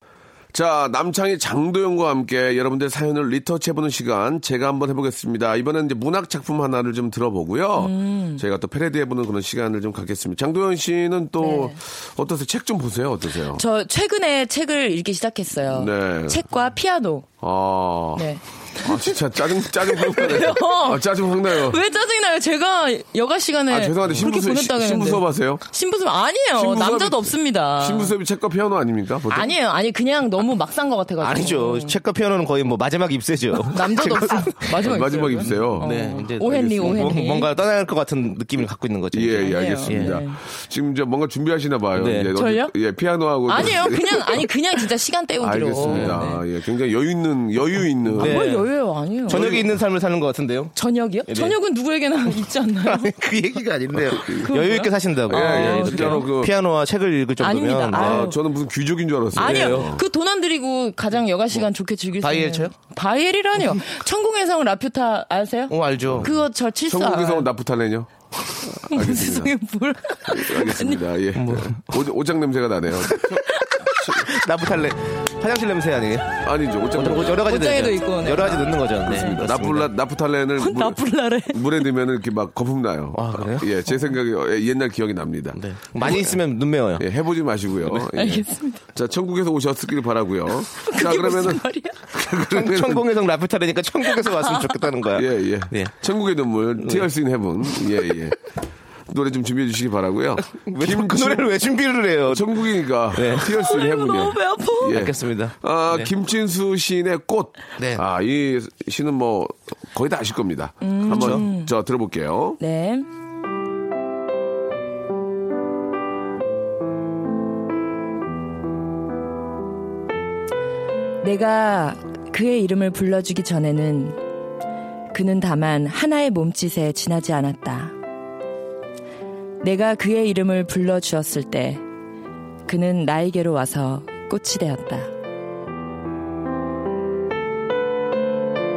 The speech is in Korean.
자, 남창희 장도연과 함께 여러분들 사연을 리터치해보는 시간 제가 한번 해보겠습니다. 이번엔 이제 문학 작품 하나를 좀 들어보고요. 음. 저희가 또 패러디해보는 그런 시간을 좀 갖겠습니다. 장도연 씨는 또 어떠세요? 책 좀 보세요. 어떠세요? 네. 저 최근에 책을 읽기 시작했어요. 네. 책과 피아노. 아, 네. 아 진짜 짜증 짜증 확 나요. 왜요? 아, 짜증 확 나요. 왜 짜증나요? 제가 여가 시간에 아 죄송한데 그렇게 신부수 보냈다고 했는데. 신부수업 하세요? 신부수 아니에요. 신부수업이- 남자도 없습니다. 신부수업이 책과 피아노 아닙니까? 보통? 아니에요. 아니 그냥 너무 막상 것 같아가지고. 아니죠. 책과 피아노는 거의 뭐 마지막 입세죠. 어. 남자도 없어. 마지막 마지막 어. 입세요. 네. 이제 오헨리, 알겠습니다. 뭐, 오헨리. 뭔가 떠날 것 같은 느낌을 갖고 있는 거죠. 이제. 예, 예, 아니에요. 알겠습니다. 지금 저 뭔가 준비하시나 봐요. 네. 이제 어디- 저요? 예, 피아노하고 아니에요. 그냥 아니 그냥 진짜 시간 때우기로. 네, 알겠습니다. 예, 굉장히 여유 있는 여유 있는 네. 뭘 여유예요 아니에요. 저녁에 있는 삶을 사는 것 같은데요. 저녁이요? 네. 저녁은 누구에게나 있지 않나요? 네. 그 얘기가 아닌데요. 여유 그런가요? 있게 사신다고. 예, 예, 이렇게 진짜로 그- 피아노와 책을 읽을 정도면 아닙니다. 뭐 아유. 아, 저는 무슨 귀족인 줄 알았어요. 예. 뭐, 아니요. 그 돈 안 드리고 가장 여가 시간 좋게 즐길 수 바이엘 있는. 쳐요? 바이엘이라뇨. 천공의 성 라퓨타 아세요? 어, 알죠. 그거 저 칠수 천국에서 나프탈레뇨? 알겠습니다. 무슨 뭘? 알겠습니다. 예. 뭐. 오, 장 냄새가 나네요. 나부탈레 화장실 냄새 아니에요? 아니죠. 오장 뭐 냄새. 여러 가지 옷장에도 넣죠. 있고, 네. 여러 가지 넣는 거죠. 네. 나풀라, 나프탈렌을 물- 나불나래. 물에 넣으면 이렇게 막 거품 나요. 아, 그래요? 예, 제 생각에 예, 옛날 기억이 납니다. 네. 많이 있으면 눈 매워요. 예, 해보지 마시고요. 예. 알겠습니다. 자, 천국에서 오셨길 바라고요. 자, 그게 그러면은 무슨 말이야? 그러면은- 천공에서 라프탈레니까 천국에서 왔으면 좋겠다는 거야. 예, 예. 네. 천국의 눈물, Tears in Heaven. 예, 예. 노래 좀 준비해 주시기 바라고요. 왜 자꾸 그 노래를 왜 준비를 해요? 천국이니까 네. Tears in Heaven이요. 너무 배 아파. 예. 알겠습니다. 아, 네. 김진수 시인의 꽃. 네. 아, 이 시는 뭐 거의 다 아실 겁니다. 음, 그렇죠. 한번 저 들어볼게요. 네. 내가 그의 이름을 불러주기 전에는 그는 다만 하나의 몸짓에 지나지 않았다. 내가 그의 이름을 불러주었을 때 그는 나에게로 와서 꽃이 되었다.